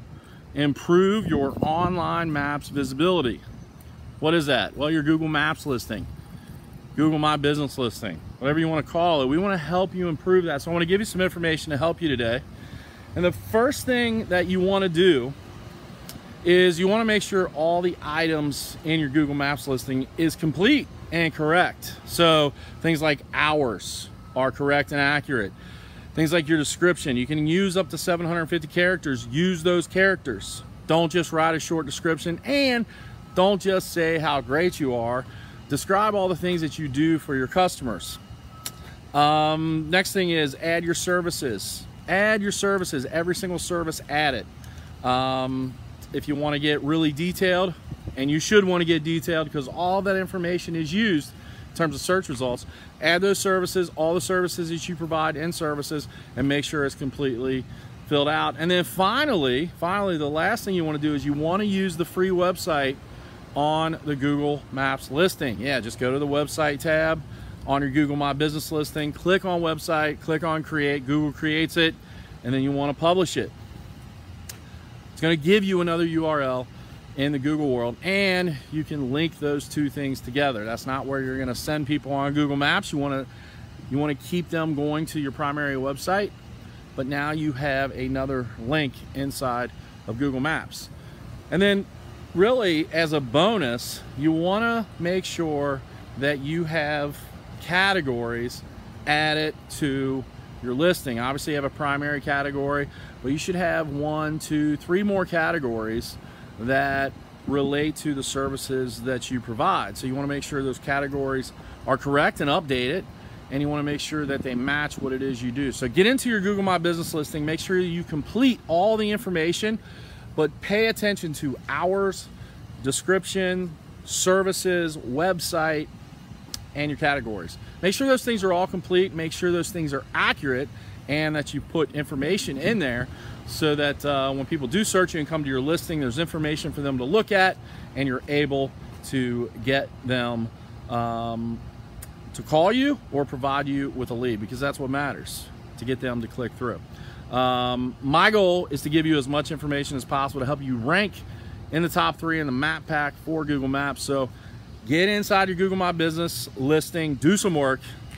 improve your online maps visibility. What is that? Well, your Google Maps listing, Google My Business listing, whatever you want to call it. We want to help you improve that. So I want to give you some information to help you today. And the first thing that you want to do is you want to make sure all the items in your Google Maps listing is complete and correct. So things like hours are correct and accurate. Things like your description, you can use up to 750 characters. Use those characters. Don't just write a short description and don't just say how great you are. Describe all the things that you do for your customers. Um, next thing is add your services. Add your services. Every single service, add it. Um, if you want to get really detailed, and you should want to get detailed because all that information is used in terms of search results. Add those services, all the services that you provide in services, and make sure it's completely filled out. And then finally, finally, the last thing you want to do is you want to use the free website on the Google Maps listing. Yeah, just go to the website tab on your Google My Business listing, click on website, click on create, Google creates it, and then you want to publish it. It's going to give you another URL in the Google world and you can link those two things together. That's not where you're going to send people on Google Maps. You want to you want to keep them going to your primary website, but now you have another link inside of Google Maps. And then really as a bonus, you want to make sure that you have categories added to your listing. Obviously you have a primary category, but you should have one, two, three more categories that relate to the services that you provide. So you want to make sure those categories are correct and updated and you want to make sure that they match what it is you do. So get into your Google My Business listing, make sure you complete all the information, but pay attention to hours, description, services, website, and your categories. Make sure those things are all complete, make sure those things are accurate, and that you put information in there so that uh, when people do search you and come to your listing, there's information for them to look at and you're able to get them um, to call you or provide you with a lead because that's what matters to get them to click through. Um, my goal is to give you as much information as possible to help you rank in the top three in the map pack for Google Maps. So get inside your Google My Business listing, do some work,